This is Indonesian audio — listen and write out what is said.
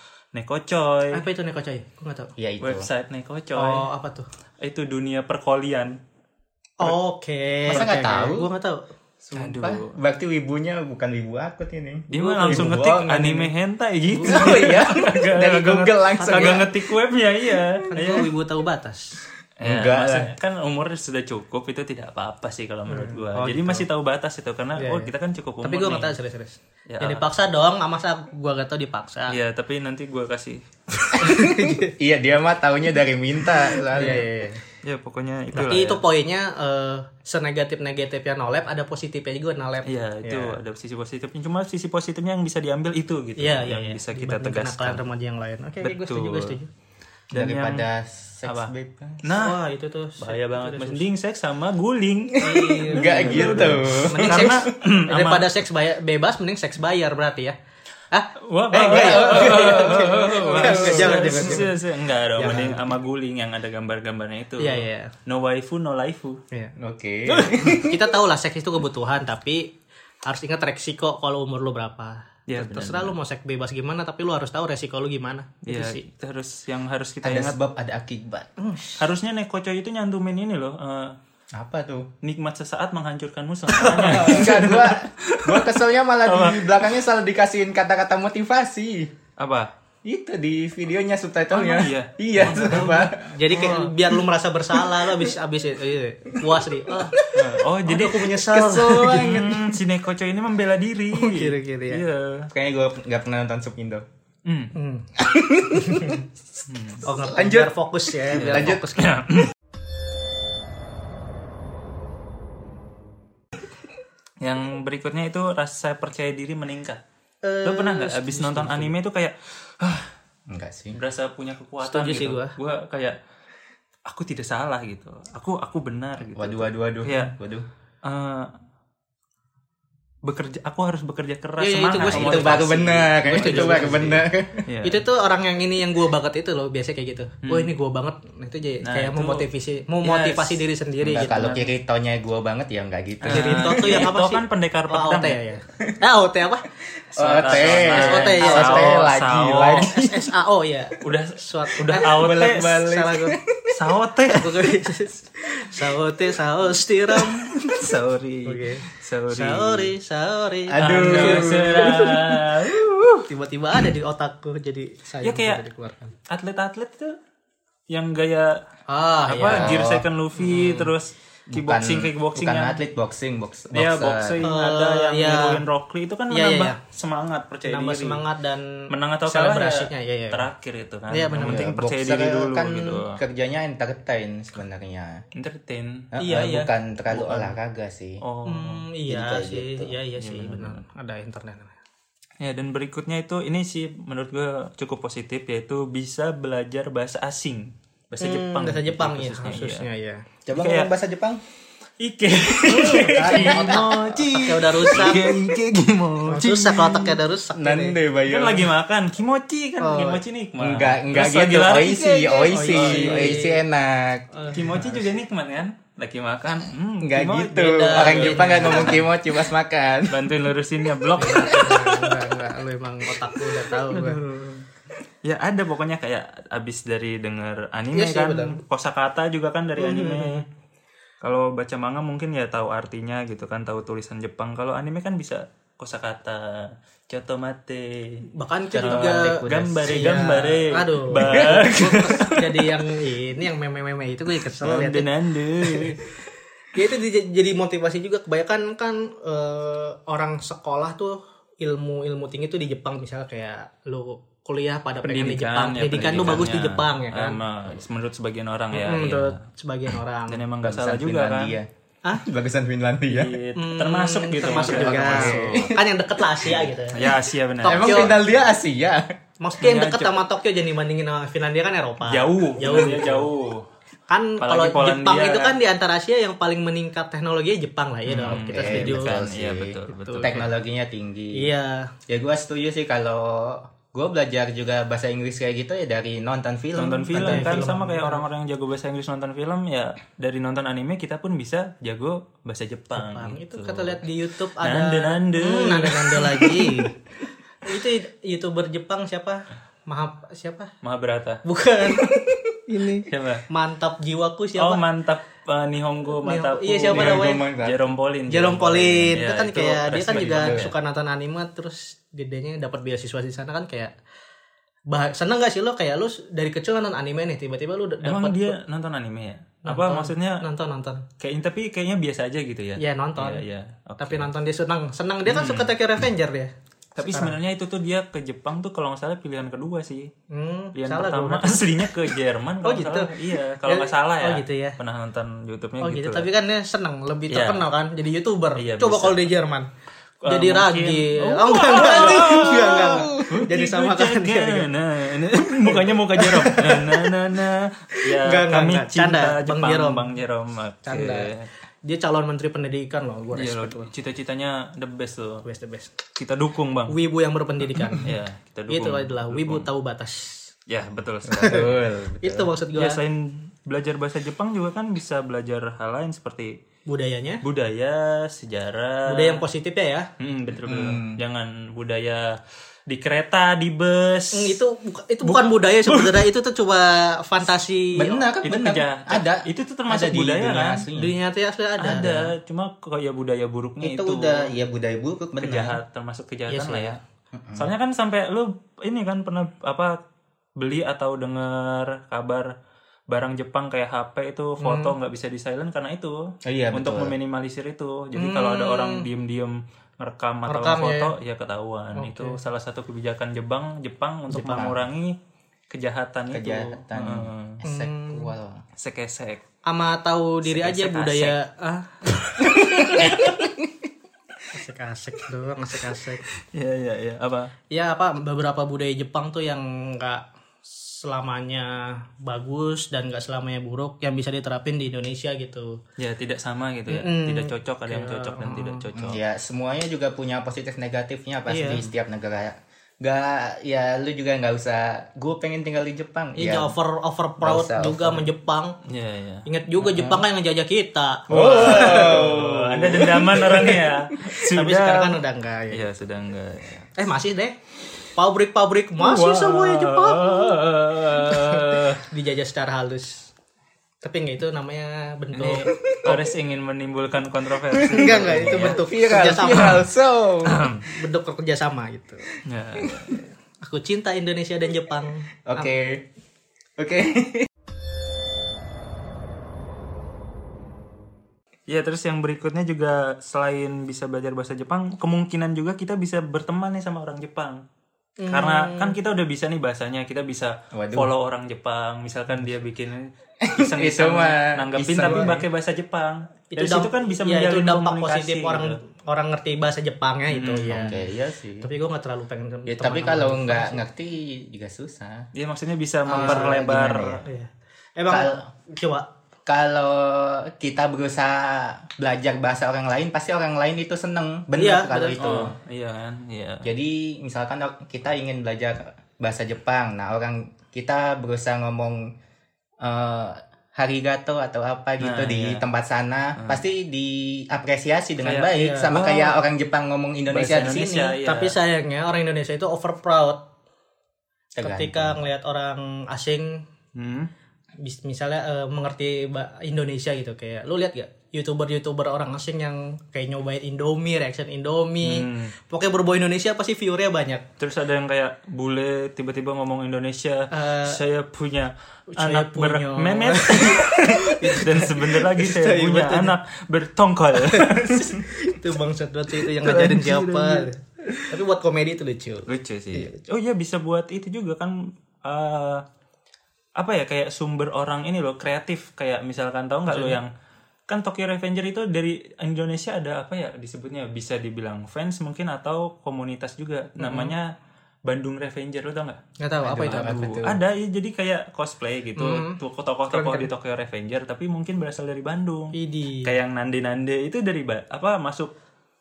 Neko Coy, Apa itu Neko Coy? Gue enggak tahu. Iya itu. website Neko Coy. Oh, apa tuh? Itu dunia perkolian. Oke. Masa nggak Oke, tahu? Gue enggak tahu. Sumpah. Berarti wibunya bukan wibu akut ini. Dia mah langsung wibu ngetik bohongan anime hentai gitu. Oh iya. Dari Kagak- Google langsung. Kagak ya. ngetik webnya iya. Kan gue wibu tahu batas. Ya, Enggak maksud- kan umurnya sudah cukup itu tidak apa-apa sih kalau menurut Hmm. gua. Oh, Jadi masih tahu batas itu karena oh kita kan gitu. Iya, cukup umur. Tapi gue nih. enggak tahu serius-serius. Ya. Jadi dipaksa dong, ah, masa gue enggak tahu dipaksa. Iya, tapi nanti gua kasih. Iya dia mah taunya dari minta. soalnya. ya pokoknya itulah Tapi ya. Nah, itu poinnya eh, senegatif negatifnya nolep ada positifnya juga nolep. Iya, itu ada sisi positifnya. Cuma sisi positifnya yang bisa diambil itu gitu. Iya iya yang iya. bisa kita Dibandingkan tegaskan. akal remaja yang lain. Oke, oke, gue setuju gue Betul. setuju. Dan yang- daripada sex apa? babe kan? Nah, Wah Ah, iya. itu tuh bahaya banget. Mending seks sama guling. Eh, Enggak gitu. Mending seks Karena- daripada seks bayar, bebas mending seks bayar berarti ya. Ah, Wah, enggak. eh, jangan Jangan, jangan. jangan, Iya, Enggak dong, mending sama guling yang ada gambar-gambarnya itu. Iya, iya. No waifu, no laifu. iya. Oke. Kita tahu lah seks itu kebutuhan tapi harus ingat resiko kalau umur lu berapa. Iya, Terserah lu mau seks bebas gimana tapi lu harus tahu resiko lu gimana. Itu Iya, sih. itu harus yang harus kita Ada ingat. sebab ada akibat. Harusnya Nekoco itu nyantumin ini loh. eh, Apa tuh? nikmat sesaat menghancurkanmu selamanya. Enggak, gua gua keselnya malah di belakangnya selalu dikasihin kata-kata motivasi. Apa? Itu di videonya subtitlenya. Oh, iya? iya, sumpah. Jadi kayak Oh. biar lu merasa bersalah lu abis abis eh, puas nih. Ah, Oh, jadi aku menyesal. Hmm, si Nekoco ini membela diri. kira-kira ya. Iya. Kayaknya gue nggak pernah nonton Supindo. Hmm. Oh, nggak- Lanjut. biar fokus ya, biar Lanjut. fokus. Yang berikutnya itu rasa percaya diri meningkat. Eh, Lo pernah nggak abis nonton anime itu kayak "Hah, Enggak sih. berasa punya kekuatan Setuju gitu. sih gua. Gua kayak aku tidak salah gitu. Aku aku benar gitu. Waduh, waduh, waduh. Iya. Waduh. Eh, bekerja aku harus bekerja keras Iya, iya, itu semangat. gua sih, semangat. Itu baru bener. Itu baru bener. Iya. Itu tuh orang yang ini yang gua banget itu loh, biasanya kayak gitu. Wah, ini gua banget. Nah, itu jadi Nah, kayak itu- memotivasi memotivasi Yes. diri sendiri Enggak, gitu. kalau kan. Kiritonya gue banget ya enggak gitu. Nah, Jadi itu tuh yang apa Kirito sih? kan pendekar Oh, pedang AOT ya? ya. ya. Ah, AOT apa? OT. OT, iya. OT lagi, Sao. lagi. SSAO ya. Udah Suat udah Eh, AOT. bolak-balik. Salah gua. Saote. Gua- Saote saos tiram. Sorry. Oke. Sorry. Saori, saori. Ah, Aduh. Anda sudah. Tiba-tiba ada di otakku jadi saya Ya, kayak- tidak dikeluarkan. Atlet-atlet tuh yang gaya Ah, apa iya. gear second Luffy terus Bukan, kickboxing kickboxing bukan yang atlet boxing, box, boxer. ya boxing Eh, ada yang iya. niruin Rock Lee itu kan Iya, iya, menambah iya. semangat percaya nambah diri semangat dan menang atau kalah selebrasinya, ya, iya, iya. terakhir itu kan Iya, yang benar. penting Ya, percaya boxer diri dulu kan gitu kerjanya entertain sebenarnya. entertain Eh, Iya, eh, iya. Bukan terlalu olahraga sih. oh Hmm, iya kayak sih, gitu. iya iya sih benar. Ada internet. ya dan berikutnya itu ini sih menurut gue cukup positif yaitu bisa belajar bahasa asing bahasa Jepang Bahasa gitu Jepang ya khususnya, iya. khususnya ya. Coba Kayak- ngomong bahasa Jepang. Ike Otaknya udah rusak. Ike Ike Kimochi Susah kalau otaknya udah rusak. Nande kan bayo. lagi makan kimochi kan Oh, kimochi nikmat Enggak, enggak Terus lagi gitu. lari, Oishi, Ike, Ike. oishi, Oh, iya. oishi enak. Kimochi juga nikmat kan? Lagi makan, hmm, Enggak kimochi. Iya. gitu. Orang Jepang enggak ngomong kimochi pas makan. Bantuin lurusinnya ya, blok. Enggak, enggak, lu emang otak lu udah tahu gua. ya ada pokoknya kayak abis dari denger Iya anime sih, Mhm. kan, benar. kosakata juga kan dari anime. Kalau baca manga mungkin ya tahu artinya gitu kan, tahu tulisan Jepang. Kalau anime kan bisa kosakata, contoh mate, Bahkan itu juga gambare, Iya. gambare, Aduh. bak, Gua kes- jadi yang ini yang meme-meme itu gue kesel liatnya. nande nande. Ya itu dij- jadi motivasi juga kebanyakan kan eh, orang sekolah tuh ilmu-ilmu tinggi tuh di Jepang misalnya kayak lu kuliah pada pengen di Jepang. ya, pendidikan lu bagus di pendidikannya. Jepang ya kan. Emang, menurut sebagian orang ya. Hmm, iya. menurut sebagian orang. Dan emang gak salah juga kan. Finlandia. Hah? Bagusan Finlandia. Iya, termasuk gitu termasuk maksudnya. juga. kan yang deket lah Asia gitu. ya Asia benar Top. Emang Tokyo. Finlandia Iya, Asia. Maksudnya yang deket sama Tokyo jadi bandingin sama Finlandia kan Eropa. jauh Jauh. Iya, jauh Kan Apalagi kalau Polandia. Jepang itu kan di antara Asia yang paling meningkat teknologinya Jepang lah ya dong. Kita eh, setuju. betul. kan sih. iya betul betul Teknologinya tinggi. Iya. Ya gue setuju sih kalau gue belajar juga bahasa Inggris kayak gitu ya dari nonton film. nonton film Nonton kan film. sama kayak orang-orang yang jago bahasa Inggris nonton film ya dari nonton anime kita pun bisa jago bahasa Jepang, Jepang. Itu kan. gitu. kata lihat di YouTube ada Nande, nande. Hmm, nande nande lagi. itu YouTuber Jepang siapa? Maha siapa? Mahabharata Bukan. Ini siapa mantap jiwaku oh siapa? mantap eh, Nihongo mantap Iya, siapa namanya? Jerome Pauline Jerome Pauline Ya, itu kan kayak dia kan respect juga ya. suka nonton anime terus gedenya dapat beasiswa di sana kan kayak bah seneng gak sih lo kayak lo dari kecil nonton anime nih tiba-tiba lo emang dapat dia nonton anime ya apa maksudnya nonton nonton kayak tapi kayaknya biasa aja gitu ya ya nonton iya iya Oke. Hmm. tapi nonton dia seneng seneng dia kan suka Tokyo Revenger dia Tapi sebenarnya itu tuh dia ke Jepang tuh kalau nggak salah pilihan kedua sih. Hmm, Pilihan salah Iya, pertama gua. aslinya ke Jerman Oh, kalau nggak gitu. salah. Iya, kalau Ya, nggak salah ya. oh, gitu ya. Pernah nonton YouTube-nya Oh gitu. gitu, lah. tapi kan dia seneng lebih Iya. terkenal kan jadi youtuber. Iya, Coba bisa. kalau di Jerman Eh, jadi mungkin. ragil. Oh, enggak, enggak, enggak, enggak, enggak. Jadi sama kan. Iya, iya. Nah, nah. mukanya muka Jerome. Nah, nah, nah, nah. Ya, Enggak, enggak, kami enggak. cinta Canda, Bang Jepang, Jerome. Bang Jerome. Oke. Canda. Dia calon menteri pendidikan loh, gue Iya, loh, respect loh. cita-citanya the best loh. Best the best. Kita dukung, Bang. Wibu yang berpendidikan. Ya, kita dukung. Iya. Itu adalah Gitu kan wibu tahu batas. Ya, betul sekali. Itu maksud gue ya, selain belajar bahasa Jepang juga kan bisa belajar hal lain seperti budayanya. budaya, sejarah. Budaya yang positif ya ya. Hmm, betul betul. Jangan budaya di kereta, di bus. Hmm, itu buka- itu bukan budaya sebenarnya itu tuh coba fantasi Benar kan? itu benar. kerja- Ada. itu tuh Ada termasuk di budaya, dunia kan? asli. dunia nyata asli ada. ada, cuma kayak budaya buruknya Itu itu, udah ya budaya buruk benar. kejahat termasuk kejahatan Iya sih, lah ya. ya. Soalnya kan sampai lu ini kan pernah apa beli atau dengar kabar barang Jepang kayak HP itu foto nggak bisa di silent karena itu Oh, iya, untuk betul. meminimalisir itu. Jadi kalau ada orang diem-diem merekam atau Merekam, foto ya, ketahuan. Itu salah satu kebijakan Jepang Jepang untuk mengurangi kejahatan, Kejahatan. itu. Heeh. Seksual. Sekesek. Ama tahu diri aja Asik-asik. budaya ah. asik-asik doang, asik-asik. Iya iya iya apa? Ya apa beberapa budaya Jepang tuh yang nggak selamanya bagus dan nggak selamanya buruk yang bisa diterapin di Indonesia gitu. Ya tidak sama gitu ya. Tidak cocok ada yang cocok dan tidak cocok. Ya semuanya juga punya positif negatifnya pasti Iya. setiap negara. Gak ya lu juga nggak usah. Gue pengen tinggal di Jepang. Ini ya. over over proud Nggak usah juga menjepang. Iya iya. Ingat juga Jepang kan yang ngejajah kita. Oh, Anda dendaman orangnya ya. Sudah. Tapi sekarang kan udah enggak ya. Iya, sudah enggak. ya. Eh masih deh. Pabrik-pabrik masih semuanya Jepang. Dijajah secara halus. Tapi enggak itu namanya bentuk. Eh. Torres ingin menimbulkan kontroversi. Iya. enggak enggak itu bentuk kerjasama. Iya, so. Bentuk kerjasama gitu. Ya. Aku cinta Indonesia dan Jepang. Oke. Oke. Ya, terus yang berikutnya juga selain bisa belajar bahasa Jepang, kemungkinan juga kita bisa berteman nih sama orang Jepang. Hmm. Karena kan kita udah bisa nih bahasanya, kita bisa Waduh. follow orang Jepang. Misalkan dia bikin Itu iseng-iseng mah nanggepin iseng tapi ya. pakai bahasa Jepang. Itu Dari damp- situ kan bisa ya, itu menjalin dampak komunikasi positif orang gitu. Hmm, orang ngerti bahasa Jepangnya itu. ya. Oke, iya sih. Tapi gue nggak terlalu pengen Ya, teman tapi sama- kalau nggak ngerti juga susah. Dia maksudnya bisa Ah, memperlebar gimana ya? Iya. Emang Kalau- coba kalau kita berusaha belajar bahasa orang lain pasti orang lain itu seneng benar Iya, kalau benar. itu Oh, iya kan? Iya. jadi misalkan or- kita ingin belajar bahasa Jepang nah orang kita berusaha ngomong eh, harigato atau apa gitu Nah, di iya. tempat sana pasti diapresiasi dengan Kayak, baik iya. sama Wah. kayak orang Jepang ngomong Indonesia di Bahasa sini Indonesia, iya. Tapi sayangnya orang Indonesia itu over proud Tergantung. ketika ngelihat orang asing Hmm. bis- misalnya eh, mengerti ba- Indonesia gitu kayak lu lihat gak youtuber-youtuber orang asing yang kayak nyobain Indomie, reaction Indomie, Hmm. pokoknya berbau Indonesia pasti viewernya banyak. Terus ada yang kayak bule tiba-tiba ngomong Indonesia, saya punya saya anak punya- bermemet dan sebentar lagi saya Saya punya betul. anak bertongkol. itu bangsat banget sih itu yang ngajarin siapa. Tapi buat komedi itu lucu. Lucu sih. Oh iya bisa buat itu juga kan eh, apa ya kayak sumber orang ini loh kreatif kayak misalkan tahu nggak lo yang kan Tokyo Revenger itu dari Indonesia ada apa ya disebutnya bisa dibilang fans mungkin atau komunitas juga namanya Bandung Revenger lo tau nggak? Nggak tahu apa itu. Hmm. Aduh, ada ya, jadi kayak cosplay gitu tuh tokoh-tokoh kan? di Tokyo Revenger tapi mungkin berasal dari Bandung Idi. kayak yang Nande Nande itu dari ba- apa masuk